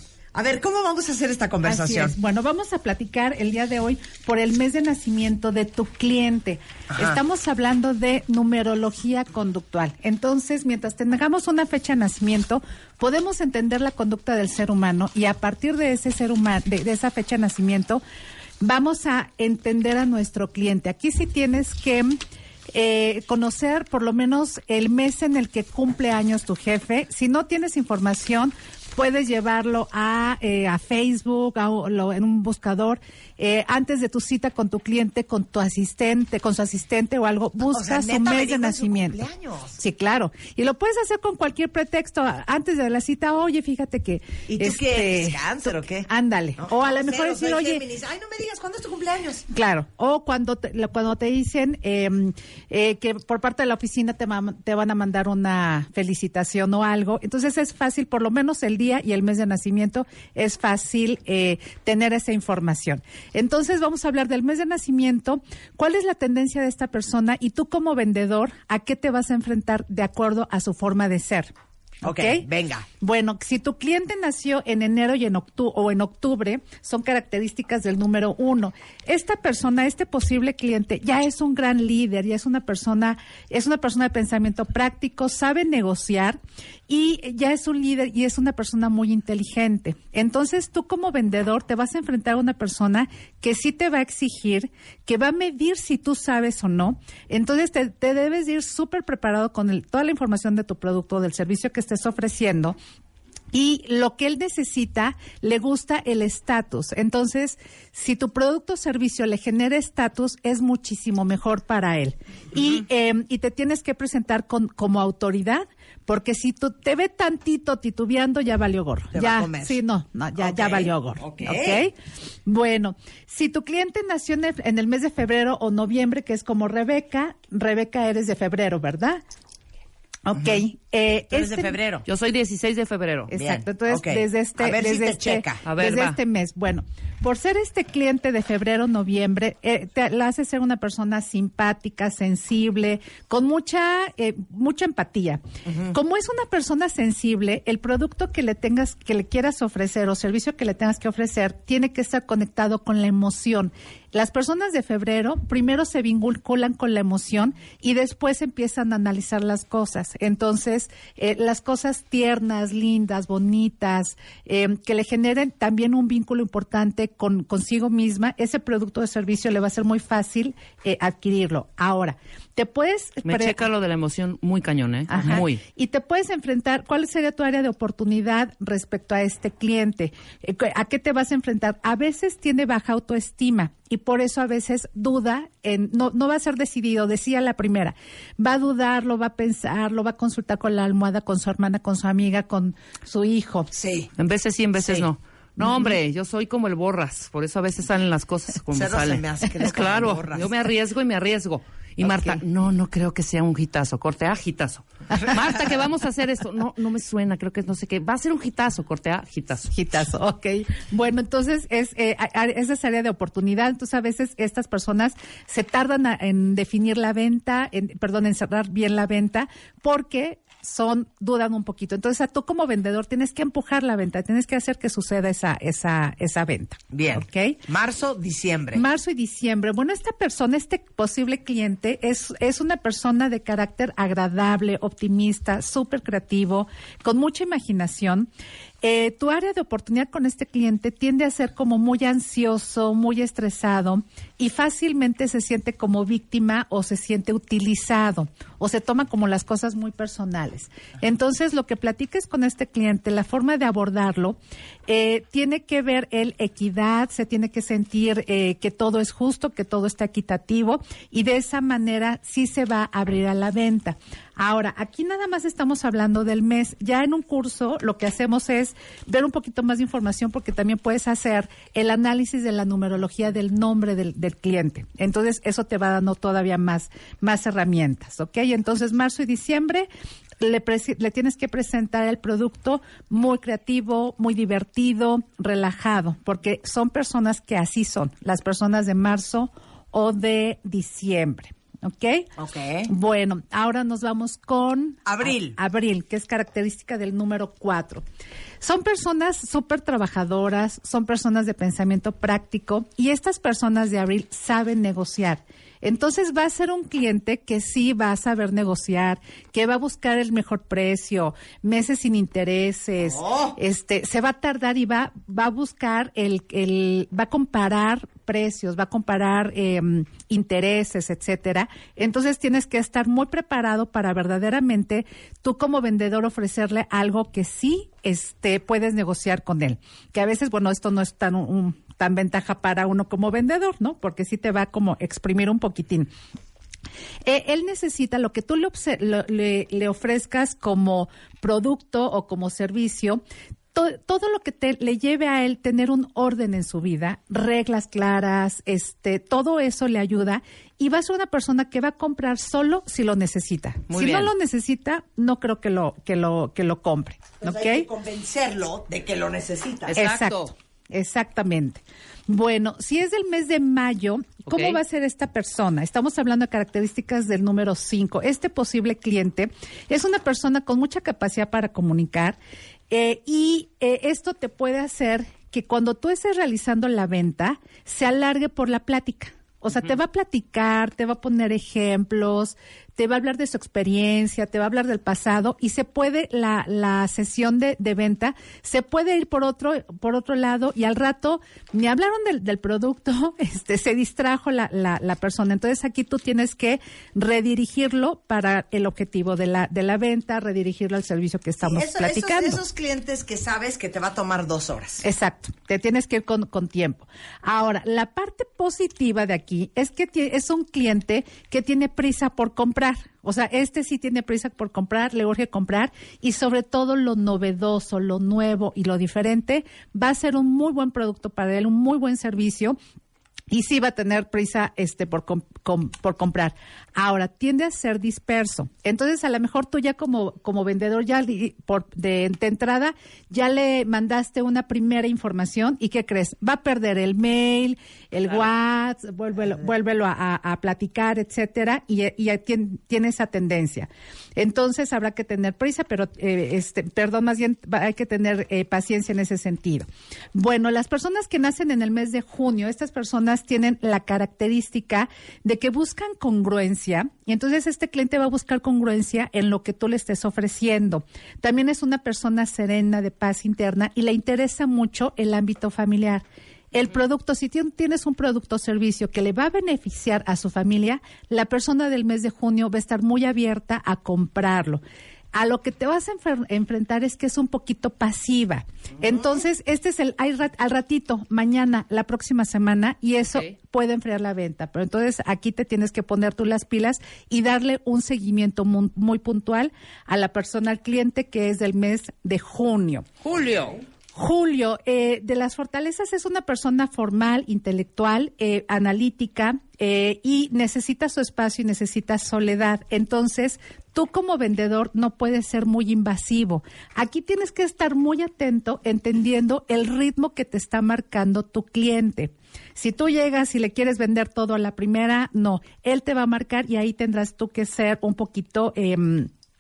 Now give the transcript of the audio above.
A ver, ¿cómo vamos a hacer esta conversación? Así es. Bueno, vamos a platicar el día de hoy por el mes de nacimiento de tu cliente. Ajá. Estamos hablando de numerología conductual. Entonces, mientras tengamos una fecha de nacimiento, podemos entender la conducta del ser humano y a partir de ese ser humano, de, de esa fecha de nacimiento, vamos a entender a nuestro cliente. Aquí sí tienes que eh, conocer por lo menos el mes en el que cumple años tu jefe. Si no tienes información, puedes llevarlo a, eh, a Facebook, a o- lo- en un buscador, eh, antes de tu cita con tu cliente, con tu asistente, con su asistente o algo, busca neta, su me mes dijo de en su nacimiento. Sí, claro. Y lo puedes hacer con cualquier pretexto. Antes de la cita, oye, fíjate que... este, ¿Y tú qué eres, cáncer o qué? Ándale. o a lo Cero, mejor decir, soy oye... Géminis. Ay, no me digas, ¿cuándo es tu cumpleaños? Claro, o cuando te, la- cuando te dicen eh, eh, que por parte de la oficina te, mam- te van a mandar una felicitación o algo, entonces es fácil, por lo menos el día y el mes de nacimiento, es fácil eh, tener esa información. Entonces vamos a hablar del mes de nacimiento, cuál es la tendencia de esta persona y tú como vendedor, a qué te vas a enfrentar de acuerdo a su forma de ser. ok, venga. Bueno, si tu cliente nació en enero y en octu- o en octubre, son características del número uno. Esta persona, este posible cliente, ya es un gran líder, ya es una persona, es una persona de pensamiento práctico, sabe negociar y ya es un líder y es una persona muy inteligente. Entonces, tú como vendedor te vas a enfrentar a una persona que sí te va a exigir, que va a medir si tú sabes o no. Entonces, te, te debes ir súper preparado con el- toda la información de tu producto o del servicio que estés ofreciendo y lo que él necesita le gusta el estatus. Entonces, si tu producto o servicio le genera estatus, es muchísimo mejor para él. y, eh, y te tienes que presentar con, como autoridad, porque si tú te ve tantito titubeando, ya valió gorro. Te va ya, a comer. sí, no, no, ya, ya Ok, valió gorro. ok. ¿ok? Bueno, si tu cliente nació en el, en el mes de febrero o noviembre, que es como Rebeca, Rebeca eres de febrero, ¿verdad? Ok. eh, Tú eres de este- febrero. Yo soy 16 de febrero. Exacto, entonces desde este, A ver si desde te este, checa. A ver, desde va. este mes. Bueno, por ser este cliente de febrero, noviembre, eh, te, la hace ser una persona simpática, sensible, con mucha, eh, mucha empatía. Como es una persona sensible, el producto que le tengas, que le quieras ofrecer o servicio que le tengas que ofrecer, tiene que estar conectado con la emoción. Las personas de febrero primero se vinculan con la emoción y después empiezan a analizar las cosas. Entonces, eh, las cosas tiernas, lindas, bonitas, eh, que le generen también un vínculo importante con consigo misma, ese producto o servicio le va a ser muy fácil eh, adquirirlo. Ahora, te puedes... Me pre- checa lo de la emoción muy cañón, ¿eh? Ajá. Muy. Y te puedes enfrentar, ¿cuál sería tu área de oportunidad respecto a este cliente? Eh, cu- ¿A qué te vas a enfrentar? A veces tiene baja autoestima y por eso a veces duda, en, no, no va a ser decidido, decía la primera. Va a dudarlo, va a pensarlo, va a consultar con la almohada, con su hermana, con su amiga, con su hijo. Sí. En veces sí, en veces Sí. no. No, Ujú. hombre, yo soy como el borras, por eso a veces salen las cosas como Cero se salen. me hace que eres como el claro, Borras. yo me arriesgo y me arriesgo. Y Marta, no, no creo que sea un hitazo, corte A, hitazo. Marta, que vamos a hacer esto. No, no me suena, creo que es no sé qué. Va a ser un hitazo, corte A, hitazo. Hitazo, ok. Bueno, entonces es, eh, a- a- esa es área de oportunidad. Entonces a veces estas personas se tardan a- en definir la venta, en, perdón, en cerrar bien la venta, porque son dudan un poquito. Entonces a tú como vendedor tienes que empujar la venta, tienes que hacer que suceda esa esa esa venta. Bien. Ok. Marzo, diciembre. Marzo y diciembre. Bueno, esta persona, este posible cliente, es, es una persona de carácter agradable, optimista, súper creativo, con mucha imaginación. Eh, tu área de oportunidad con este cliente tiende a ser como muy ansioso, muy estresado y fácilmente se siente como víctima o se siente utilizado o se toma como las cosas muy personales. Entonces, lo que platiques con este cliente, la forma de abordarlo, eh, tiene que ver el equidad, se tiene que sentir eh, que todo es justo, que todo está equitativo y de esa manera sí se va a abrir a la venta. Ahora, aquí nada más estamos hablando del mes. Ya en un curso lo que hacemos es ver un poquito más de información porque también puedes hacer el análisis de la numerología del nombre del, del cliente. Entonces, eso te va dando todavía más, más herramientas, ¿ok? Entonces, marzo y diciembre le, presi- le tienes que presentar el producto muy creativo, muy divertido, relajado, porque son personas que así son, las personas de marzo o de diciembre. ¿Ok? Ok. Bueno, ahora nos vamos con... Abril. a- abril, que es característica del número 4. Son personas súper trabajadoras, son personas de pensamiento práctico y estas personas de abril saben negociar. Entonces va a ser un cliente que sí va a saber negociar, que va a buscar el mejor precio, meses sin intereses, este, se va a tardar y va, va a buscar el, el, va a comparar precios, va a comparar eh, intereses, etcétera. Entonces tienes que estar muy preparado para verdaderamente tú como vendedor ofrecerle algo que sí este, puedes negociar con él. Que a veces, bueno, esto no es tan, un- un- tan ventaja para uno como vendedor, ¿no? Porque sí te va como exprimir un poquitín. Eh, él necesita lo que tú le, obse- lo- le- le ofrezcas como producto o como servicio. to- Todo lo que te, le lleve a él tener un orden en su vida, reglas claras, este, todo eso le ayuda y va a ser una persona que va a comprar solo si lo necesita. Muy si bien. no lo necesita, no creo que lo que lo que lo compre, Entonces, ¿ok? Pues Hay que convencerlo de que lo necesita. Exacto. Exactamente. Bueno, si es del mes de mayo, ¿cómo Ok. va a ser esta persona? Estamos hablando de características del número 5. Este posible cliente es una persona con mucha capacidad para comunicar eh, y eh, esto te puede hacer que cuando tú estés realizando la venta, se alargue por la plática. O sea, te va a platicar, te va a poner ejemplos, te va a hablar de su experiencia, te va a hablar del pasado y se puede, la, la sesión de, de venta, se puede ir por otro, por otro lado y al rato me hablaron del, del producto, este, se distrajo la, la, la persona. Entonces aquí tú tienes que redirigirlo para el objetivo de la, de la venta, redirigirlo al servicio que estamos Eso- esos- platicando. esos clientes que sabes que te va a tomar dos horas. Exacto, te tienes que ir con, con tiempo. Ahora, la parte positiva de aquí es que tie- es un cliente que tiene prisa por comprar. O sea, este sí tiene prisa por comprar, le urge comprar y sobre todo lo novedoso, lo nuevo y lo diferente va a ser un muy buen producto para él, un muy buen servicio y sí va a tener prisa este por com- com- por comprar. Ahora tiende a ser disperso. Entonces, a lo mejor tú ya como como vendedor ya li- por de, de entrada ya le mandaste una primera información y ¿qué crees? Va a perder el mail, el WhatsApp, vuélvelo, vuélvelo a, a- a platicar, etcétera, y, y ya tien- tiene esa tendencia. Entonces, habrá que tener prisa, pero eh, este, perdón, más bien va- hay que tener eh, paciencia en ese sentido. Bueno, las personas que nacen en el mes de junio, estas personas tienen la característica de que buscan congruencia y entonces este cliente va a buscar congruencia en lo que tú le estés ofreciendo. También es una persona serena, de paz interna y le interesa mucho el ámbito familiar. El producto, si tien- tienes un producto o servicio que le va a beneficiar a su familia, la persona del mes de junio va a estar muy abierta a comprarlo. A lo que te vas a enfer- enfrentar es que es un poquito pasiva. Entonces, este es el ay, rat- al ratito, mañana, la próxima semana, y eso puede enfriar la venta. Pero entonces aquí te tienes que poner tú las pilas y darle un seguimiento mun- muy puntual a la persona, al cliente que es del mes de junio. Julio. Julio, eh, de las fortalezas es una persona formal, intelectual, eh, analítica eh, y necesita su espacio y necesita soledad. Entonces, tú como vendedor no puedes ser muy invasivo. Aquí tienes que estar muy atento entendiendo el ritmo que te está marcando tu cliente. Si tú llegas y le quieres vender todo a la primera, no, él te va a marcar y ahí tendrás tú que ser un poquito... em,